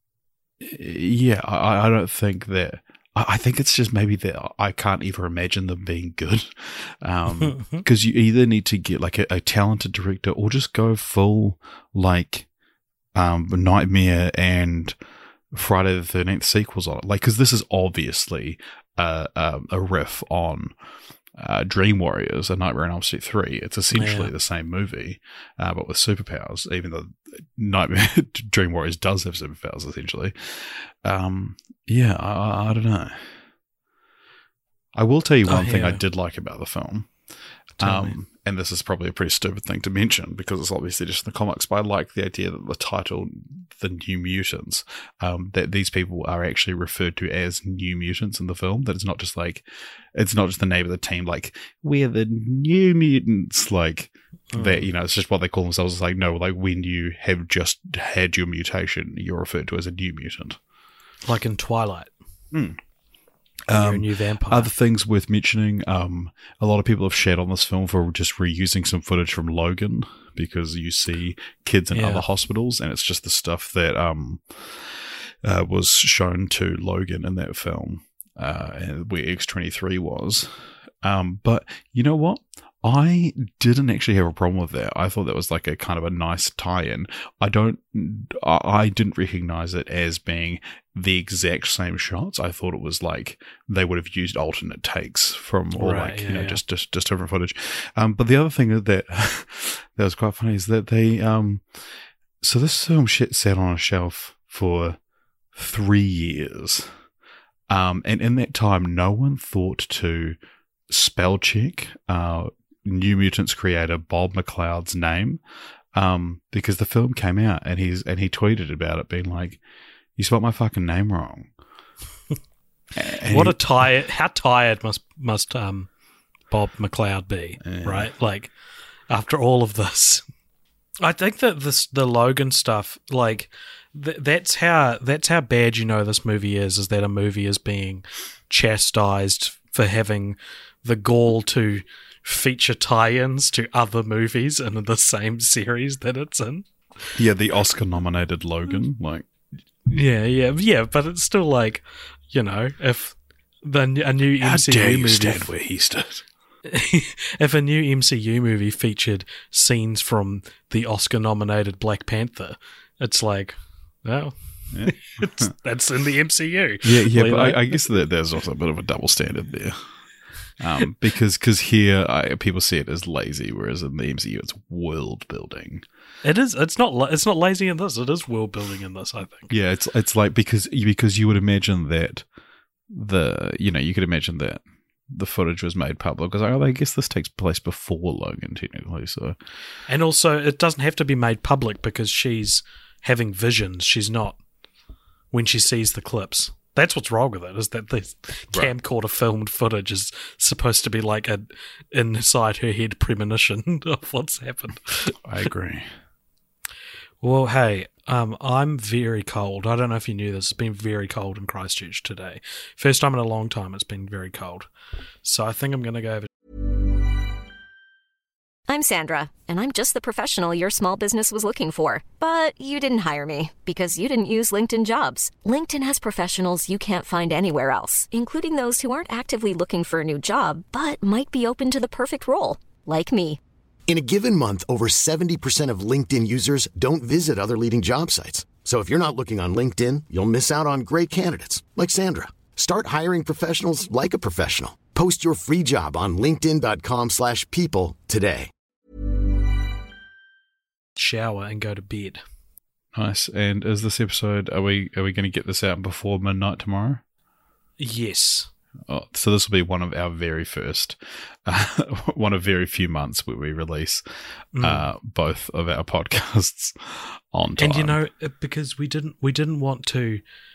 yeah, I, I don't think that. I think it's just maybe that I can't even imagine them being good. Um, because you either need to get like a, a talented director or just go full like um nightmare and friday the 13th sequels on it like because this is obviously uh, um, a riff on uh, dream warriors and nightmare on elm street 3 it's essentially Yeah. the same movie uh, but with superpowers even though nightmare dream warriors does have superpowers essentially. Um yeah i, I- don't know. I will tell you Oh, one thing i did like about the film. Um, and this is probably a pretty stupid thing to mention because it's obviously just in the comics, but I like the idea that the title, The New Mutants, um, that these people are actually referred to as New Mutants in the film. That it's not just like, it's not just the name of the team, like, we're the New Mutants, like, that, you know, it's just what they call themselves. It's like, no, like, when you have just had your mutation, you're referred to as a New Mutant. like in Twilight. Hmm. When you're a Um, new vampire. Other things worth mentioning, um, a lot of people have shat on this film for just reusing some footage from Logan because you see kids in Yeah. other hospitals, and it's just the stuff that um, uh, was shown to Logan in that film, uh, and where X twenty three was. Um, but you know what? I didn't actually have a problem with that. I thought that was like a kind of a nice tie-in. I don't, I I didn't recognize it as being the exact same shots. I thought it was like they would have used alternate takes from, or Right, like yeah, you know, yeah. just just just different footage. Um, but the other thing that that was quite funny is that they, um, so this film shit sat on a shelf for three years. Um, and in that time, no one thought to spell check uh, New Mutants creator Bob McLeod's name um, because the film came out and he's and he tweeted about it, being like, "You spelled my fucking name wrong." What he- a tired how tired must must um Bob McLeod be, Yeah. right? Like after all of this. I think that this the Logan stuff, like th- that's how that's how bad you know this movie is. Is that a movie is being chastised for having the gall to feature tie-ins to other movies in the same series that it's in. Yeah, the Oscar nominated Logan. Mm. Like, Yeah, yeah, yeah, but it's still like, you know, if the a new MCU movie stand where he stood? if a new MCU movie featured scenes from the Oscar nominated Black Panther, it's like, well, Yeah. it's, that's in the MCU. Yeah, yeah, Well, but I, I guess that there's also a bit of a double standard there. Um, because cause here I, people see it as lazy, whereas in the MCU it's world building. It is. It's not. It's not lazy in this. It is world building in this. I think. Yeah, it's it's like because because you would imagine that the you know you could imagine that the footage was made public because oh, I guess this takes place before Logan technically. So And also, it doesn't have to be made public because she's having visions. She's not when she sees the clips. That's what's wrong with it. Is that the camcorder filmed footage is supposed to be like an inside her head premonition of what's happened. I agree. Well, hey, um, I'm very cold. I don't know if you knew this. It's been very cold in Christchurch today. First time in a long time. It's been very cold. So I think I'm going to go over. I'm Sandra, and I'm just the professional your small business was looking for. But you didn't hire me because you didn't use LinkedIn jobs. LinkedIn has professionals you can't find anywhere else, including those who aren't actively looking for a new job but might be open to the perfect role, like me. In a given month, over 70% of LinkedIn users don't visit other leading job sites. So if you're not looking on LinkedIn, you'll miss out on great candidates like Sandra. Start hiring professionals like a professional. Post your free job on linkedin.com/people today. Shower and go to bed. Nice. And is this episode are we are we going to get this out before midnight tomorrow? Yes. Oh, so this will be one of our very first, uh, one of very few months where we release uh, both of our podcasts on time. And you know, because we didn't we didn't want to